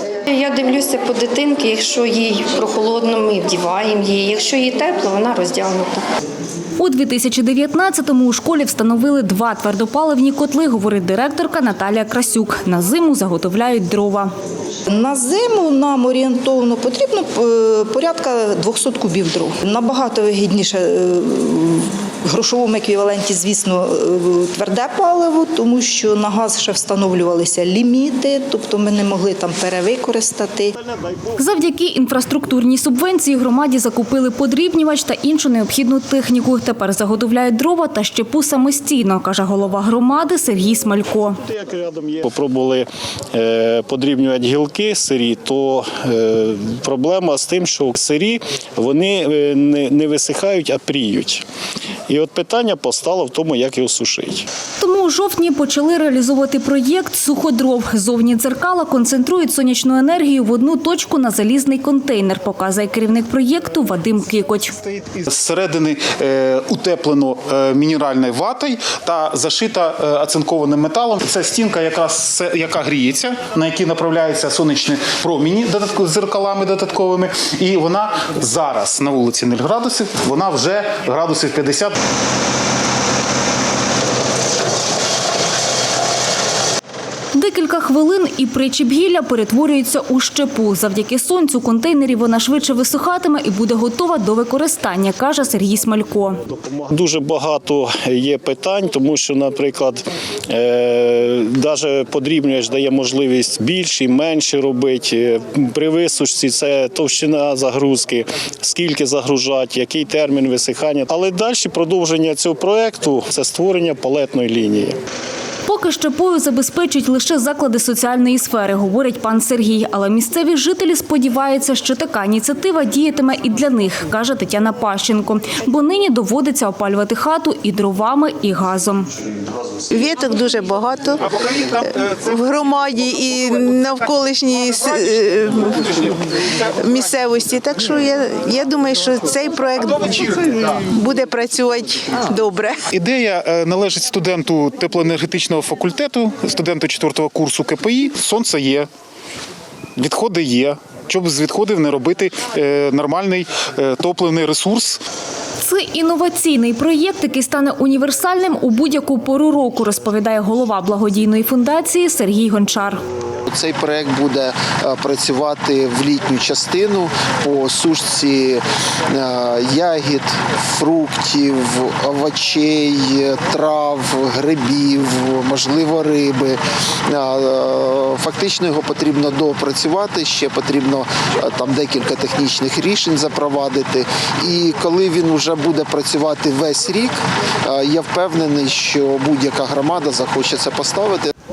Я дивлюся по дитинки, якщо їй прохолодно, ми вдіваємо її. Якщо їй тепло, вона роздягнута. У 2019-му у школі встановили два твердопаливні котли, говорить директорка Наталія Красюк. На зиму заготовляють дрова. На зиму нам орієнтовно потрібно е, порядка 200 кубів дров. Набагато вигідніше е, в грошовому еквіваленті, звісно, е, тверде паливо, тому що на газ ще встановлювалися ліміти, тобто ми не могли там перевикористати. Завдяки інфраструктурній субвенції громаді закупили подрібнювач та іншу необхідну техніку. Тепер заготовляють дрова та щепу самостійно, каже голова громади Сергій Смалько. Попробували подрібнювати гілки сирі, то е, проблема з тим, що сирі вони е, не висихають, а пріють. І от питання постало в тому, як його сушити. Тому у жовтні почали реалізовувати проєкт «Суходров». Зовні дзеркала концентрують сонячну енергію в одну точку на залізний контейнер, показує керівник проєкту Вадим Кикоть. Зсередини е, утеплено е, мінеральною ватою та зашита е, оцинкованим металом. Це стінка, яка, яка гріється, на якій направляються сонячні проміні з зеркалами додатковими. І вона зараз на вулиці 0 градусів, вона вже градусів 50. Bye. Декілька хвилин і причіп гілля перетворюється у щепу. Завдяки сонцю контейнері вона швидше висихатиме і буде готова до використання, каже Сергій Смалько. Дуже багато є питань, тому що, наприклад, е, навіть подрібнювач дає можливість більше і менше робити. При висушці це товщина загрузки, скільки загружати, який термін висихання. Але далі продовження цього проекту це створення палетної лінії. Поки щепою забезпечують лише заклади соціальної сфери, говорить пан Сергій. Але місцеві жителі сподіваються, що така ініціатива діятиме і для них, каже Тетяна Пащенко. Бо нині доводиться опалювати хату і дровами, і газом. Віток дуже багато в громаді і навколишній е, місцевості. Так що я, я думаю, що цей проект буде працювати добре. Ідея е, належить студенту теплоенергетичного факультету, студенту 4 курсу КПІ. Сонце є, відходи є. Щоб з відходів не робити е, нормальний е, топливний ресурс. Це інноваційний проєкт, який стане універсальним у будь-яку пору року, розповідає голова благодійної фундації Сергій Гончар. Цей проект буде е, працювати в літню частину по сушці е, ягід, фруктів, овочей, трав, грибів, можливо, риби. Е, Фактично його потрібно доопрацювати, ще потрібно там декілька технічних рішень запровадити. І коли він вже буде працювати весь рік, е, я впевнений, що будь-яка громада захоче це поставити.